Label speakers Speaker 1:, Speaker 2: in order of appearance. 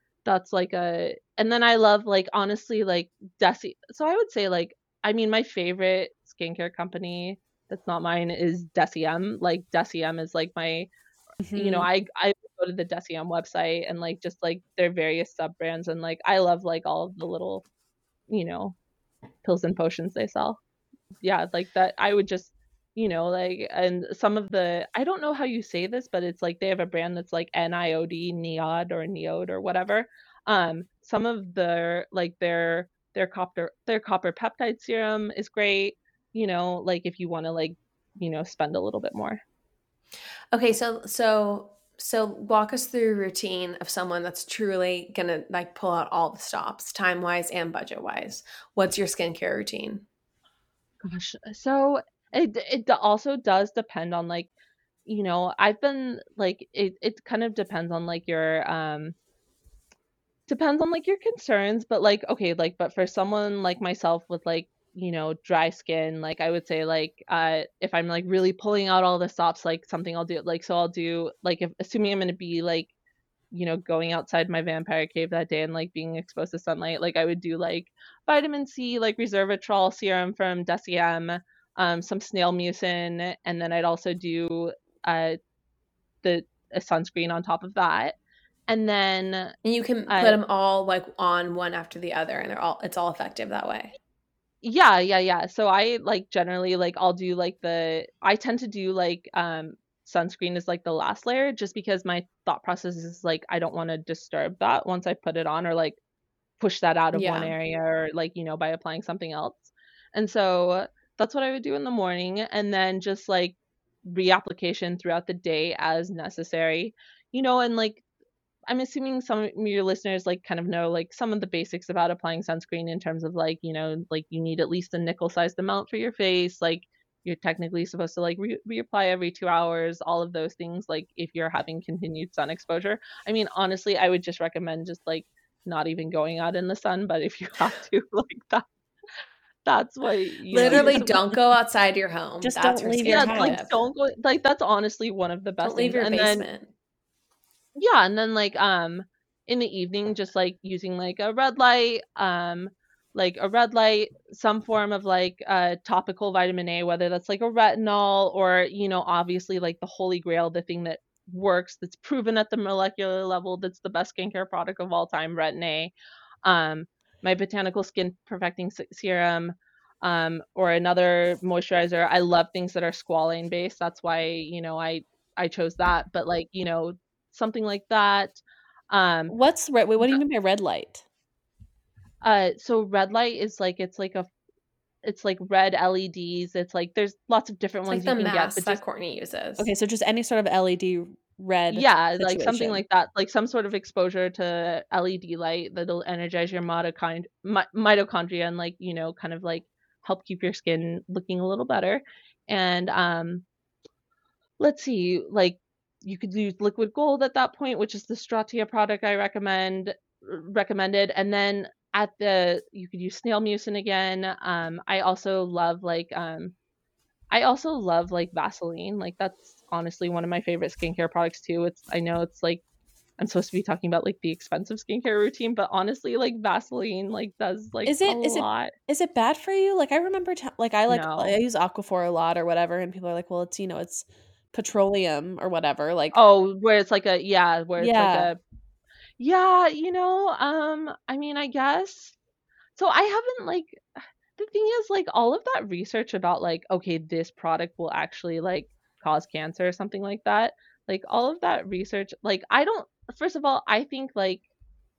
Speaker 1: that's like a and then I love like honestly like Desi. So I would say like I mean my favorite skincare company that's not mine is Deciem. Like Deciem is like my you know
Speaker 2: Mhm.
Speaker 1: I I go to the Deciem website and like just like their various sub brands and like I love like all of the little you know pills and potions they sell. Yeah, like that I would just you know like and some of the I don't know how you say this but it's like they have a brand that's like NIOD Neod or Neod or whatever. Um some of their like their their copper their copper peptide serum is great, you know, like if you want to like you know spend a little bit more.
Speaker 3: Okay, so so so walk us through a routine of someone that's truly gonna like pull out all the stops, time wise and budget wise. What's your skincare routine?
Speaker 1: Gosh, so it it also does depend on like, you know, I've been like it it kind of depends on like your um depends on like your concerns, but like okay, like but for someone like myself with like you know dry skin like i would say like uh if i'm like really pulling out all the stops like something i'll do like so i'll do like if assuming i'm going to be like you know going outside my vampire cave that day and like being exposed to sunlight like i would do like vitamin c like resveratrol serum from deciem um some snail mucin and then i'd also do uh the a sunscreen on top of that and then and
Speaker 3: you can put them all like on one after the other and they're all it's all effective that way
Speaker 1: yeah yeah yeah so i like generally like i'll do like the i tend to do like um sunscreen is like the last layer just because my thought process is like I don't want to disturb that once I put it on or like push that out of yeah. one area or like you know by applying something else. And so that's what I would do in the morning and then just like reapplication throughout the day as necessary. You know and like I'm assuming some of your listeners like kind of know like some of the basics about applying sunscreen in terms of like, you know, like you need at least a nickel sized amount for your face, like you're technically supposed to like re- reapply every two hours all of those things like if you're having continued sun exposure. I mean honestly i would just recommend just like not even going out in the sun but if you have to like that that's why you
Speaker 3: literally know, don't go outside your home.
Speaker 1: Just
Speaker 3: that's
Speaker 1: don't leave your yeah, like don't go like that's honestly one of the best
Speaker 3: don't leave your
Speaker 1: and
Speaker 3: basement.
Speaker 1: then, yeah and then like um in the evening just like using like a red light um like a red light, some form of like uh, topical vitamin A, whether that's like a retinol or, you know, obviously like the holy grail, the thing that works, that's proven at the molecular level, that's the best skincare product of all time, Retin A. Um, my botanical skin perfecting serum, um, or another moisturizer. I love things that are squalane based. That's why, you know, I I chose that. But like, you know, something like that. Um,
Speaker 2: What's red? Wait, what do you mean by red light?
Speaker 1: Uh, so red light is like it's like a it's like red LEDs. It's like there's lots of different
Speaker 3: it's
Speaker 1: ones
Speaker 3: like
Speaker 1: you
Speaker 3: can
Speaker 1: get.
Speaker 3: But just Courtney uses.
Speaker 2: Okay, so just any sort of LED red.
Speaker 1: Yeah, situation. like something like that, like some sort of exposure to LED light that'll energize your mitochond- mi- mitochondria and like you know kind of like help keep your skin looking a little better. And um, let's see, like you could use liquid gold at that point, which is the Stratia product I recommend recommended and then at the you could use snail mucin again. Um, I also love like um, I also love like Vaseline. Like that's honestly one of my favorite skincare products too. It's I know it's like I'm supposed to be talking about like the expensive skincare routine, but honestly, like Vaseline like does like
Speaker 2: is it
Speaker 1: a
Speaker 2: is
Speaker 1: lot.
Speaker 2: it is it bad for you? Like I remember t- like I like no. I use Aquaphor a lot or whatever, and people are like, well, it's you know it's petroleum or whatever. Like
Speaker 1: oh, where it's like a yeah, where it's yeah. like a yeah, you know, um, I mean, I guess. So I haven't like the thing is like all of that research about like okay, this product will actually like cause cancer or something like that. Like all of that research, like I don't first of all, I think like